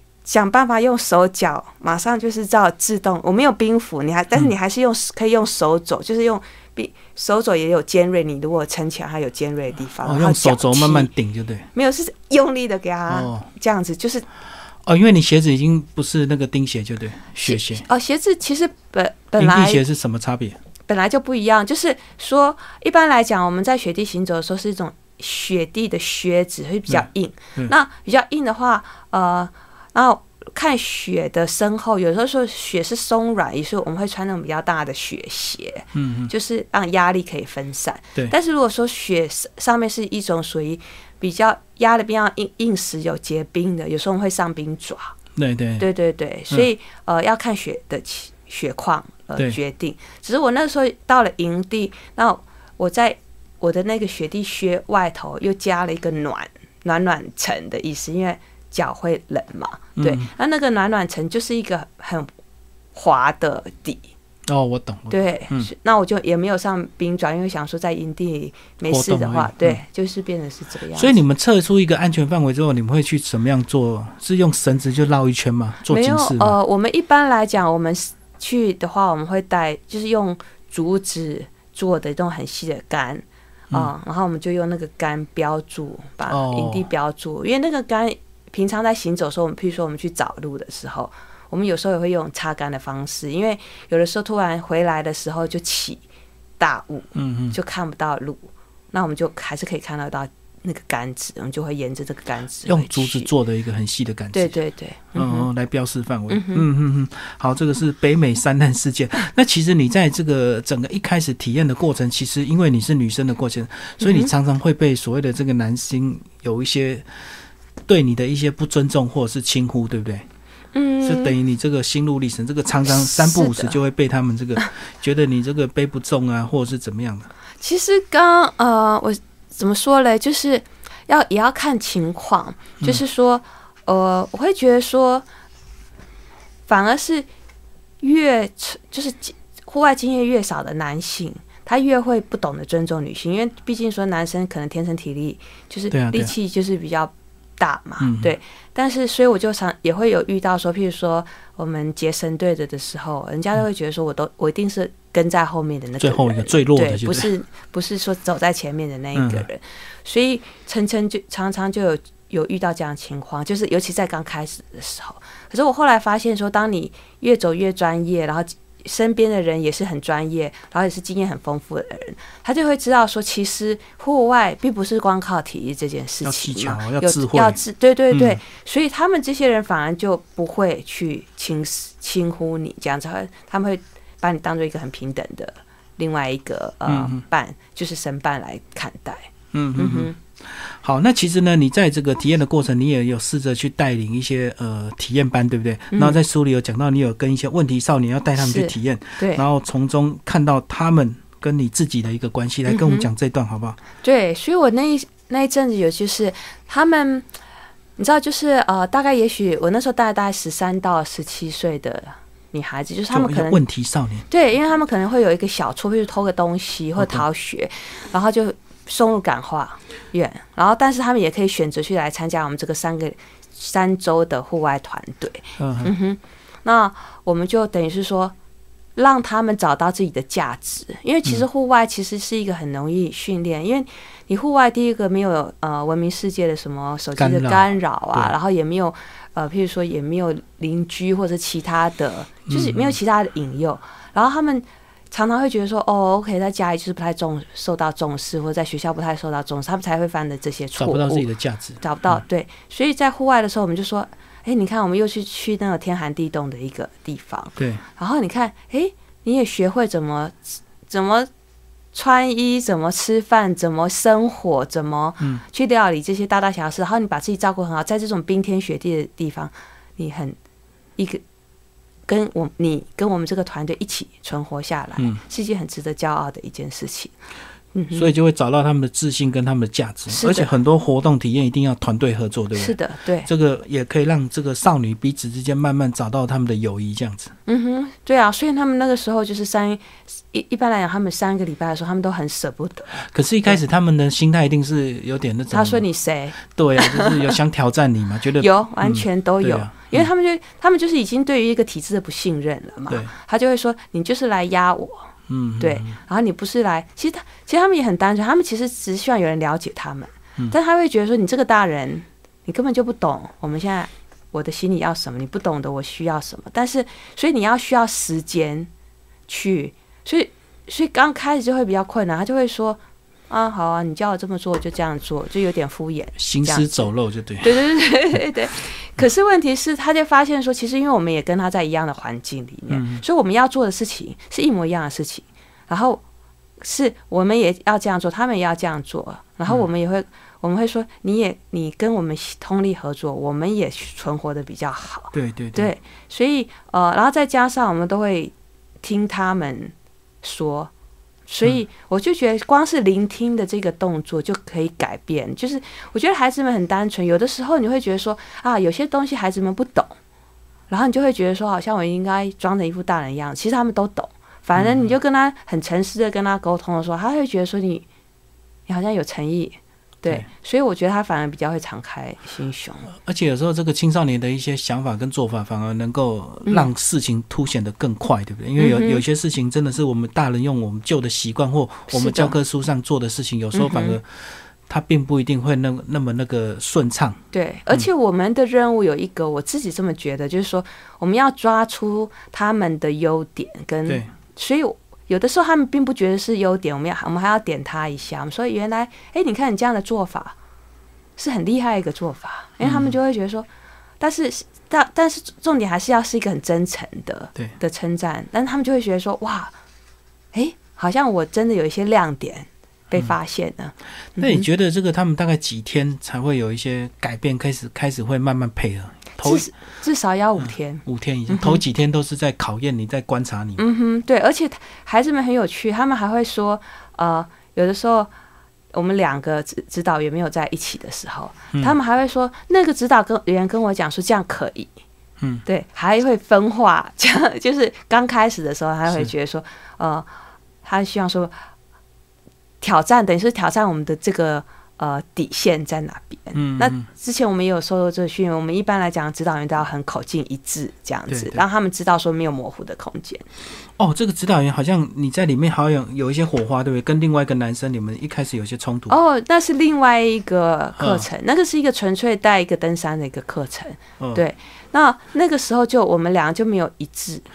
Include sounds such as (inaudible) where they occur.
想办法用手脚，马上就是照自动。我没有冰斧，你嗯还但是你还是用可以用手肘，就是用冰手肘也有尖锐。你如果撑起来，它有尖锐的地方，哦，然后用手脚啊肘踢慢慢顶就对。没有是用力的给它、哦这样子，就是哦，因为你鞋子已经不是那个钉鞋，就对，雪鞋。哦，鞋子其实本本平地来鞋是什么差别？本来就不一样，就是说，一般来讲，我们在雪地行走的时候是一种雪地的靴子，会比较硬。嗯嗯那比较硬的话，呃，然后看雪的身后，有时候雪是松软，也是我们会穿那种比较大的雪鞋。嗯嗯，就是让压力可以分散。对但是如果说雪上面是一种属于比较压的比较硬硬石有结冰的，有时候我们会上冰爪。对对对对对，嗯所以、呃要看雪的气雪况对呃决定。只是我那时候到了营地，那我在我的那个雪地靴外头又加了一个暖暖暖层的意思，因为脚会冷嘛。对嗯，那、那个暖暖层就是一个很滑的底。哦，我懂。我懂对，嗯是那我就也没有上冰爪，因为想说在营地没事的活动而已话嗯，对，就是变成是这个样子。所以你们测出一个安全范围之后，你们会去怎么样做？是用绳子就绕一圈吗？做没警有示吗？呃，我们一般来讲，我们是去的话，我们会带就是用竹子做的这种很细的杆。啊、然后我们就用那个杆标注，把嗯哦营地标注，因为那个杆平常在行走的时候，我们譬如说我们去找路的时候，我们有时候也会用擦杆的方式，因为有的时候突然回来的时候就起大雾，嗯嗯。就看不到路，那我们就还是可以看得到那个杆子，我们就会沿着这个杆子用回竹子去，做的一个很细的杆子，对对对，嗯哼嗯，嗯，来标示范围。嗯嗯嗯，好，这个是北美三难事件。那其实你在这个整个一开始体验的过程，其实因为你是女生的过嗯程，所以你常常会被所谓的这个男星有一些对你的一些不尊重或者是轻忽，对不对？嗯，是等于你这个心路历程，这个常常三不五是时的就会被他们这个觉得你这个背不重啊，或者是怎么样的。其实刚呃，我怎么说嘞？就是要也要看情况，就是说，呃，我会觉得说，反而是越就是户外经验越少的男性。他越会不懂得尊重女性，因为毕竟说男生可能天生体力就是对啊对啊力气就是比较大嘛，嗯对。但是所以我就常也会有遇到说，譬如说我们结神队的的时候，人家都会觉得说我都我一定是跟在后面的那个最后一个人最弱的对，就嗯不是不是说走在前面的那一个人，所以晨晨就常常就有有遇到这样的情况，就是尤其在刚开始的时候。可是我后来发现说，当你越走越专业，然后身边的人也是很专业，然后也是经验很丰富的人，他就会知道说，其实户外并不是光靠体力这件事要技情巧嘛，，要有智慧，要智，对对对，嗯所以他们这些人反而就不会去轻视轻忽你这样子，他们会把你当做一个很平等的另外一个呃、嗯嗯伴，就是神伴来看待。嗯嗯嗯嗯。哼，好，那其实呢，你在这个体验的过程，你也有试着去带领一些呃体验班，对不对？嗯然后在书里有讲到，你有跟一些问题少年要带他们去是体验，对然后从中看到他们跟你自己的一个关系，来嗯跟我们讲这段好不好？对，所以我那一那一阵子有就是他们，你知道，就是呃，大概也许我那时候大概大概十三到十七岁的女孩子，就是他就们一可些能问题少年，对，因为他们可能会有一个小错，譬如偷个东西或 OK 逃学然后就送入感化院，然后但是他们也可以选择去来参加我们这个三个三周的户外团队。嗯哼嗯哼，那我们就等于是说，让他们找到自己的价值，因为其实户外其实是一个很容易训练，因为你户外第一个没有呃文明世界的什么手机干的扰干扰啊，对然后也没有呃，譬如说也没有邻居或者其他的，就是没有嗯其他的引诱，然后他们。常常会觉得说，哦，OK，在家里就是不太重受到重视，或者在学校不太受到重视，他们才会犯的这些错找误。不到自己的价值，找不到，对，所以在户外的时候，我们就说，哎，你看，我们又去去那个天寒地冻的一个地方，对，然后你看，哎，你也学会怎么怎么穿衣，怎么吃饭，怎么生火，怎么嗯去料理这些大大小小事，然后你把自己照顾很好，在这种冰天雪地的地方，你很一个跟我你跟我们这个团队一起存活下来，嗯，是一件很值得骄傲的一件事情。嗯哼，所以就会找到他们的自信跟他们的价是值，的而且很多活动体验一定要团队合作，对不是对？的，对。这个也可以让这个少女彼此之间慢慢找到他们的友谊，这样子。嗯哼，对啊，所以他们那个时候就是三一一般来讲，他们三个礼拜的时候，他们都很舍不得。可是，一开始他们的心态一定是有点那种，他说你谁对啊，就是有想挑战 (laughs) 你嘛，觉得有，完全都对有，啊因为他们就他们就是已经对于一个体制的不信任了嘛，对，他就会说你就是来压我，嗯，对，然后你不是来，其实他其实他们也很单纯，他们其实只是希望有人了解他们，嗯但他会觉得说你这个大人，你根本就不懂我们现在我的心里要什么，你不懂得我需要什么，但是所以你要需要时间去，所以所以刚开始就会比较困难，他就会说啊好啊，你叫我这么做我就这样做，就有点敷衍。行这样尸走肉就对，对对对对对对。可是问题是，他就发现说，其实因为我们也跟他在一样的环境里面，嗯所以我们要做的事情是一模一样的事情，然后是我们也要这样做，他们也要这样做，然嗯后我们也会。我们会说，你也你跟我们通力合作，我们也存活的比较好。对对对，对，所以呃，然后再加上我们都会听他们说，所嗯以我就觉得光是聆听的这个动作就可以改变。就是我觉得孩子们很单纯，有的时候你会觉得说啊，有些东西孩子们不懂，然后你就会觉得说好像我应该装着一副大人一样，其实他们都懂。反嗯正你就跟他很诚实的跟他沟通的时候，他会觉得说你你好像有诚意。对对，所以我觉得他反而比较会敞开心胸。而且有时候这个青少年的一些想法跟做法，反而能够让事情凸显得更快，对不对？因为有嗯哼有些事情真的是我们大人用我们旧的习惯或我是的们教科书上做的事情，有时候反嗯而它并不一定会那那么那个顺畅，对，而且我们的任务有一个，我自己这么觉得，就是说我们要抓出他们的优点跟，对，所以有的时候他们并不觉得是优点，我们要我们还要点他一下，我们说原来，哎，你看你这样的做法是很厉害一个做法，嗯因为他们就会觉得说，但是但但是重点还是要是一个很真诚的对的称赞，但是他们就会觉得说，哇，哎，好像我真的有一些亮点被发现了。嗯那你嗯哼觉得这个他们大概几天才会有一些改变，开始开始会慢慢配合？头至至少要五天。五天以上，头几天都是在考验你，在观察你。嗯哼，对，而且他孩子们很有趣，他们还会说，呃，有的时候我们两个指指导员没有在一起的时候，嗯嗯他们还会说那个指导跟员跟我讲说这样可以，嗯，对，还会分化，这样就是刚开始的时候，他会是觉得说，呃，他希望说挑战，等于是挑战我们的这个。呃底线在哪边。嗯，那嗯之前我们也有受过这个训练，我们一般来讲，指导员都要很口径一致这样对子对，让他们知道说没有模糊的空间。哦，这个指导员好像你在里面好像有一些火花，对不对？跟另外一个男生你们一开始有些冲突。哦，那是另外一个课程，那个是一个纯粹带一个登山的一个课程。嗯对那那个时候就我们两个就没有一致，